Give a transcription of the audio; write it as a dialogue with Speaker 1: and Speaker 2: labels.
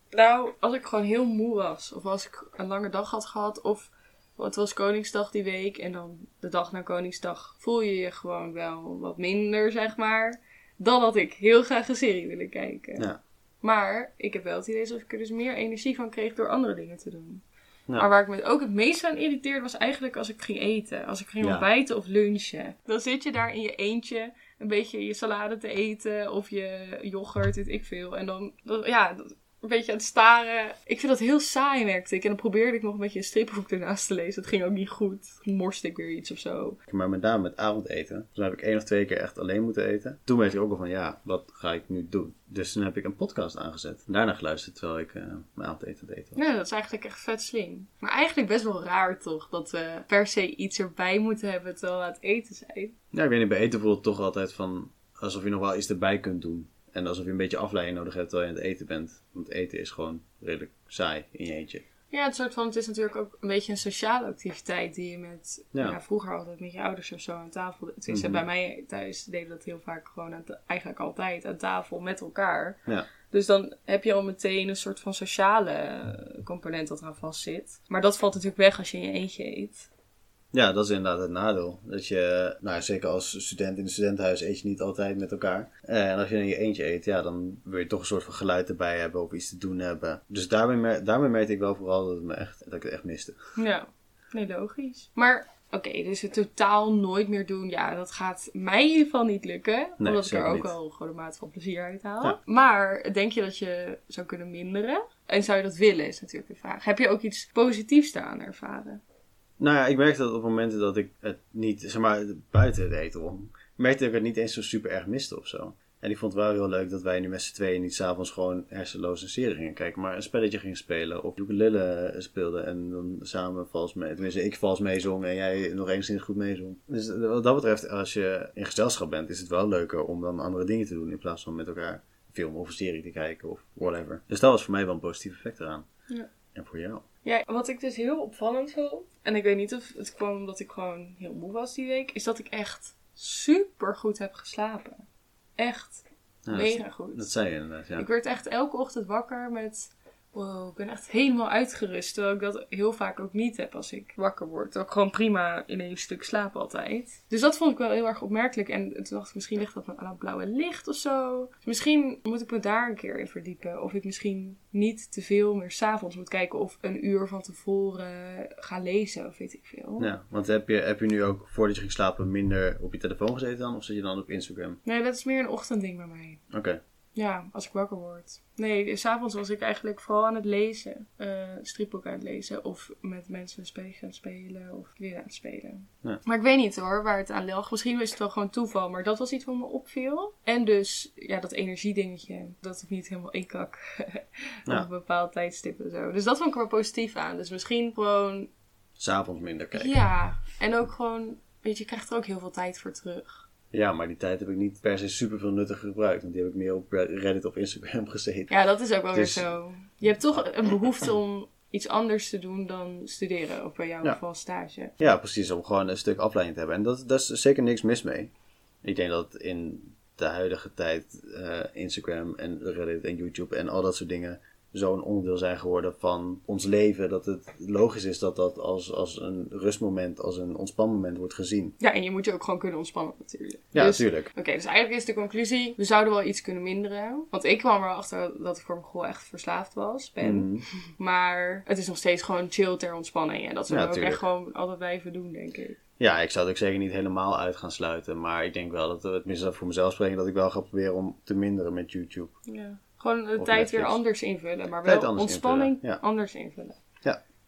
Speaker 1: Nou, als ik gewoon heel moe was, of als ik een lange dag had gehad, of het was Koningsdag die week en dan de dag na Koningsdag voel je je gewoon wel wat minder, zeg maar. Dan had ik heel graag een serie willen kijken.
Speaker 2: Ja.
Speaker 1: Maar ik heb wel het idee alsof ik er dus meer energie van kreeg door andere dingen te doen.
Speaker 2: Ja.
Speaker 1: Maar waar ik me ook het meest aan irriteerde was eigenlijk als ik ging eten. Als ik ging
Speaker 2: Ja.
Speaker 1: ontbijten of lunchen. Dan zit je daar in je eentje een beetje je salade te eten of je yoghurt, weet ik veel. En dan, dat- ja, dat- een beetje aan het staren. Ik vind dat heel saai, merkte ik. En dan probeerde ik nog een beetje een stripboek ernaast te lezen. Dat ging ook niet goed. Toen morste ik weer iets of zo.
Speaker 2: Maar met name met avondeten. Toen heb ik één of twee keer echt alleen moeten eten. Toen weet ik ook al van, ja, wat ga ik nu doen? Dus toen heb ik een podcast aangezet. En daarna geluisterd terwijl ik eh, mijn avondeten deed.
Speaker 1: Ja, dat is eigenlijk echt vet slim. Maar eigenlijk best wel raar toch, dat we per se iets erbij moeten hebben terwijl we aan het eten zijn.
Speaker 2: Ja, ik weet niet, bij eten voelt het toch altijd van alsof je nog wel iets erbij kunt doen. En alsof je een beetje afleiding nodig hebt terwijl je aan het eten bent. Want eten is gewoon redelijk saai in je eentje.
Speaker 1: Ja, het, soort van, het is natuurlijk ook een beetje een sociale activiteit die je met... Ja.
Speaker 2: Ja.
Speaker 1: vroeger altijd met je ouders of zo aan tafel... Tenminste,
Speaker 2: Mhm.
Speaker 1: bij mij thuis deden we dat heel vaak gewoon... Aan ta- eigenlijk altijd aan tafel met elkaar.
Speaker 2: Ja.
Speaker 1: Dus dan heb je al meteen een soort van sociale eh, component dat eraan vast zit. Maar dat valt natuurlijk weg als je in je eentje eet.
Speaker 2: Ja, dat is inderdaad het nadeel. Dat je, nou zeker als student in het studentenhuis eet je niet altijd met elkaar. Eh, En als je in je eentje eet, ja, dan wil je toch een soort van geluid erbij hebben of iets te doen hebben. Dus daarmee, mer- daarmee merkte ik wel vooral dat, het me echt, dat ik het echt miste.
Speaker 1: Ja, nee, logisch. Maar oké, dus het totaal nooit meer doen, ja, dat gaat mij in ieder geval niet lukken. omdat ik er
Speaker 2: zeker
Speaker 1: ook
Speaker 2: niet.
Speaker 1: wel gewoon een maat van plezier uit haal.
Speaker 2: Ja.
Speaker 1: Maar denk je dat je zou kunnen minderen? En zou je dat willen, is natuurlijk de vraag. Heb je ook iets positiefs daaraan ervaren?
Speaker 2: Nou ja, ik merkte dat op momenten dat ik het niet, zeg maar, buiten het eten om, merkte dat ik het niet eens zo super erg miste of zo. En ik vond het wel heel leuk dat wij nu met z'n tweeën niet s'avonds gewoon hersenloos een serie gingen kijken, maar een spelletje gingen spelen of ukulele speelden en dan samen vals mee, tenminste ik vals meezong en jij nog enigszins goed meezong. Dus wat dat betreft, als je in gezelschap bent, is het wel leuker om dan andere dingen te doen in plaats van met elkaar een film of een serie te kijken of whatever. Dus dat was voor mij wel een positief effect eraan.
Speaker 1: Ja.
Speaker 2: En voor jou?
Speaker 1: Ja, wat ik dus heel opvallend vond, en ik weet niet of het kwam omdat ik gewoon heel moe was die week, is dat ik echt super goed heb geslapen. Echt
Speaker 2: Ja, dat-
Speaker 1: mega goed.
Speaker 2: Dat zei je inderdaad, ja.
Speaker 1: Ik werd echt elke ochtend wakker met. Wow, ik ben echt helemaal uitgerust. Terwijl ik dat heel vaak ook niet heb als ik wakker word. Dat ik gewoon prima in één stuk slaap altijd. Dus dat vond ik wel heel erg opmerkelijk. En toen dacht ik, misschien ligt dat aan het blauwe licht of zo. Dus misschien moet ik me daar een keer in verdiepen. Of ik misschien niet te veel meer s'avonds moet kijken. Of een uur van tevoren ga lezen of weet ik veel.
Speaker 2: Ja, want heb je, heb je nu ook voordat je ging slapen minder op je telefoon gezeten dan? Of zit je dan op Instagram?
Speaker 1: Nee, dat is meer een ochtendding bij mij.
Speaker 2: Oké.
Speaker 1: Ja, als ik wakker word. Nee, s'avonds was ik eigenlijk vooral aan het lezen. Eh stripboek aan het lezen. Of met mensen spelen gaan spelen. Of weer aan het spelen.
Speaker 2: Ja.
Speaker 1: Maar ik weet niet hoor, waar het aan lag. Misschien is het wel gewoon toeval. Maar dat was iets wat me opviel. En dus, ja, dat energiedingetje. Dat ik niet helemaal inkak.
Speaker 2: Ja.
Speaker 1: Op een bepaald tijdstip en zo. Dus dat vond ik er wel positief aan. Dus misschien gewoon...
Speaker 2: S'avonds minder kijken. Ja.
Speaker 1: Ja. En ook gewoon... Weet je, je krijgt er ook heel veel tijd voor terug.
Speaker 2: maar die tijd heb ik niet per se super veel nuttig gebruikt. Want die heb ik meer op Reddit of Instagram gezeten.
Speaker 1: Ja, dat is ook wel
Speaker 2: Dus-
Speaker 1: weer zo. Je hebt toch een behoefte om iets anders te doen dan studeren. Of bij jou
Speaker 2: Ja.
Speaker 1: vooral stage.
Speaker 2: Ja, precies. Om gewoon een stuk afleiding te hebben. En dat, daar is zeker niks mis mee. Ik denk dat in de huidige tijd eh, Instagram en Reddit en YouTube en al dat soort dingen zo'n onderdeel zijn geworden van ons leven. Dat het logisch is dat dat als, als een rustmoment, als een ontspanmoment wordt gezien.
Speaker 1: Ja, en je moet je ook gewoon kunnen ontspannen natuurlijk.
Speaker 2: Ja,
Speaker 1: Dus-
Speaker 2: natuurlijk.
Speaker 1: Oké, dus eigenlijk is de conclusie, we zouden wel iets kunnen minderen. Want ik kwam erachter dat ik voor mijn gevoel echt verslaafd was, ben.
Speaker 2: Mhm.
Speaker 1: Maar het is nog steeds gewoon chill ter ontspanning. En dat zullen
Speaker 2: Ja,
Speaker 1: we ook echt
Speaker 2: tuurlijk.
Speaker 1: gewoon altijd blijven doen, denk ik.
Speaker 2: Ja, ik zou het ook zeker niet helemaal uit gaan sluiten. Maar ik denk wel dat, eh, tenminste dat voor mezelf spreken, dat ik wel ga proberen om te minderen met YouTube.
Speaker 1: Ja. Gewoon de
Speaker 2: Of
Speaker 1: tijd
Speaker 2: Netflix.
Speaker 1: weer anders invullen, maar
Speaker 2: Tijd
Speaker 1: wel
Speaker 2: anders
Speaker 1: ontspanning
Speaker 2: invullen, ja.
Speaker 1: anders invullen.
Speaker 2: Ja.